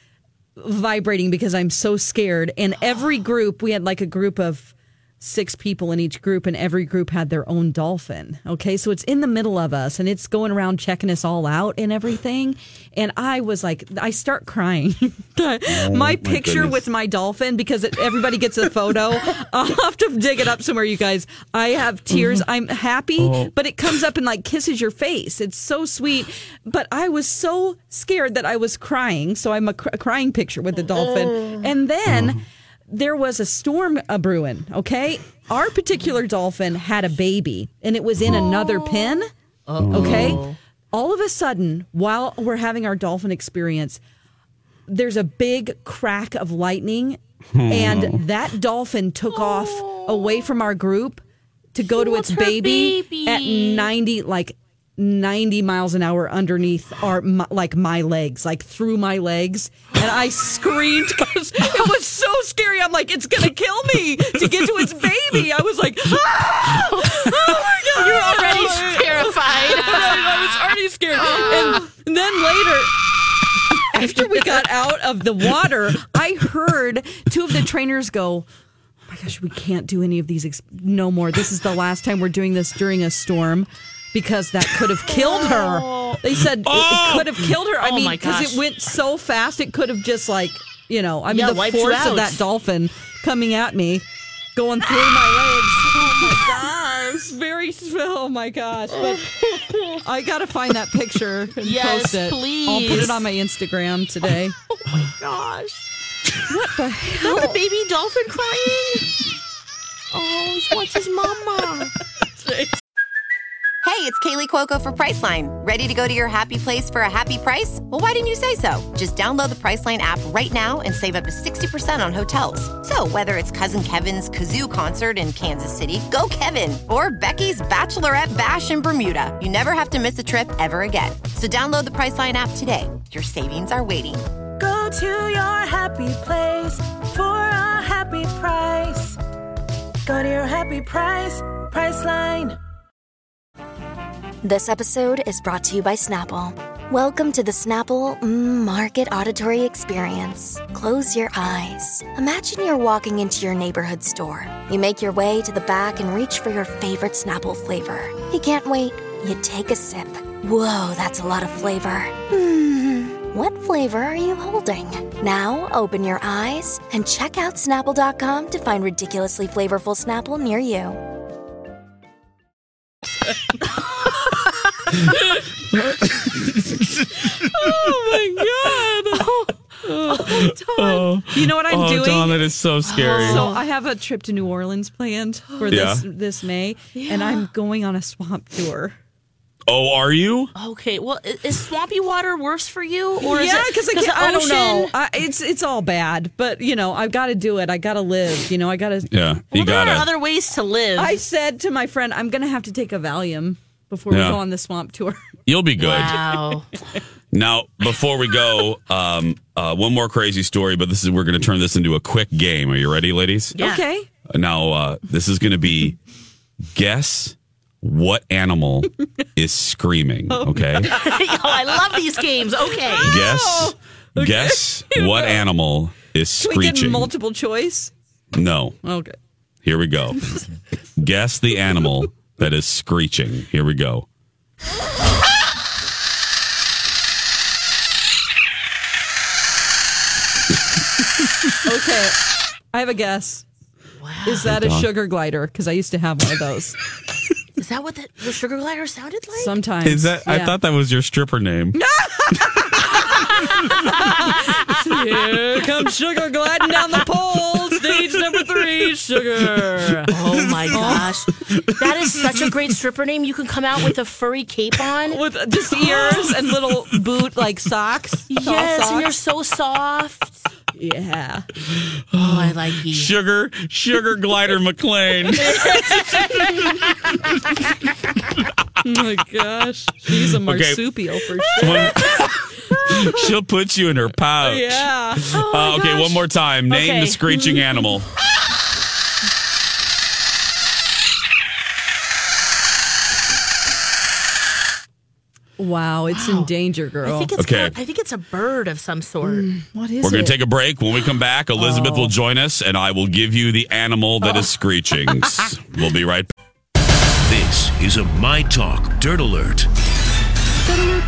vibrating because i'm so scared and every group we had like a group of six people in each group, and every group had their own dolphin. Okay, so it's in the middle of us, and it's going around checking us all out and everything. And I was like, I start crying. my picture goodness. with my dolphin because it, everybody gets a photo. I'll have to dig it up somewhere, you guys. I have tears. I'm happy, but it comes up and like kisses your face. It's so sweet. But I was so scared that I was crying, so I'm a cr- crying picture with the dolphin. And then there was a storm a brewing, okay? Our particular dolphin had a baby and it was in another pen, Oh. okay? All of a sudden, while we're having our dolphin experience, there's a big crack of lightning Hmm. and that dolphin took off away from our group to go to its wants Oh. her baby, baby. at 90 like 90 miles an hour underneath our my, like my legs like through my legs and i screamed because it was so scary i'm like it's gonna kill me to get to its baby i was like "Ah! oh my god you're already terrified. I was already scared. And then later, after we got out of the water, I heard two of the trainers go, oh my gosh, we can't do any of these ex- no more. This is the last time we're doing this during a storm because that could have killed her. They said it- Oh. it could have killed her. I Oh mean, my because gosh. it went so fast, it could have just like, you know, I mean, Yeah, the wiped you force of out. that dolphin coming at me. Going through my legs. Oh my gosh. Very, oh my gosh. But I gotta find that picture and Yes, post it. I'll put please. it on my Instagram today. Gosh. What the hell? Not a baby dolphin crying. Oh, he wants his mama. Hey, it's Kaylee Cuoco for Priceline. Ready to go to your happy place for a happy price? Well, why didn't you say so? Just download the Priceline app right now and save up to 60% on hotels. So, whether it's Cousin Kevin's Kazoo concert in Kansas City, go Kevin, or Becky's Bachelorette Bash in Bermuda, you never have to miss a trip ever again. So, download the Priceline app today. Your savings are waiting. Go to your happy place for a happy price. Go to your happy price, Priceline. This episode is brought to you by Snapple. Welcome to the Snapple mm, Market Auditory Experience. Close your eyes. Imagine you're walking into your neighborhood store. You make your way to the back and reach for your favorite Snapple flavor. You can't wait. You take a sip. Whoa, that's a lot of flavor. Mm, what flavor are you holding? Now open your eyes and check out Snapple.com to find ridiculously flavorful Snapple near you. oh my god. Oh, Don. you know what I'm oh, doing? Don, that is so scary. So Oh. I have a trip to New Orleans planned for this Yeah. this May, and I'm going on a swamp tour. oh, are you? Okay, well, i- is swampy water worse for you, or is yeah, it- because like the I ocean, don't know. I, it's it's all bad. But you know, I've got to do it. I got to live. You know, I got to. Yeah, Well, you there gotta. are other ways to live. I said to my friend, I'm gonna have to take a Valium before Yeah. we go on the swamp tour. you'll be good. wow. Now, before we go, um, uh, one more crazy story, but this is we're going to turn this into a quick game. Are you ready, ladies? Yeah. Okay. Now, uh, this is going to be guess what animal is screaming. Okay. oh, I love these games. Okay. Guess. Guess what animal is Can we get screeching. multiple choice? no. Okay. Here we go. Guess the animal that is screeching. Here we go. Okay. I have a guess. Is that a sugar glider? Because I used to have one of those. Is that what the, the sugar glider sounded like? Sometimes Is that? I Yeah. thought that was your stripper name. Here comes sugar gliding down the pole. Stage number three, sugar. Oh my gosh. That is such a great stripper name. You can come out with a furry cape on. With just ears and little boot like socks. tall Yes, and you're socks. so soft. yeah. Oh, I like you. Sugar, sugar glider McLean. Oh my gosh. She's a marsupial for sure. One- She'll put you in her pouch. Yeah. Oh Mm-hmm. Uh, okay, one more time. Name Okay. the screeching animal. Wow, it's in danger, girl. I think it's Okay. got- I think it's a bird of some sort. what is We're going it? to take a break. When we come back, Elizabeth will join us, and I will give you the animal that is screeching. we'll be right back. This is a My Talk Dirt Alert.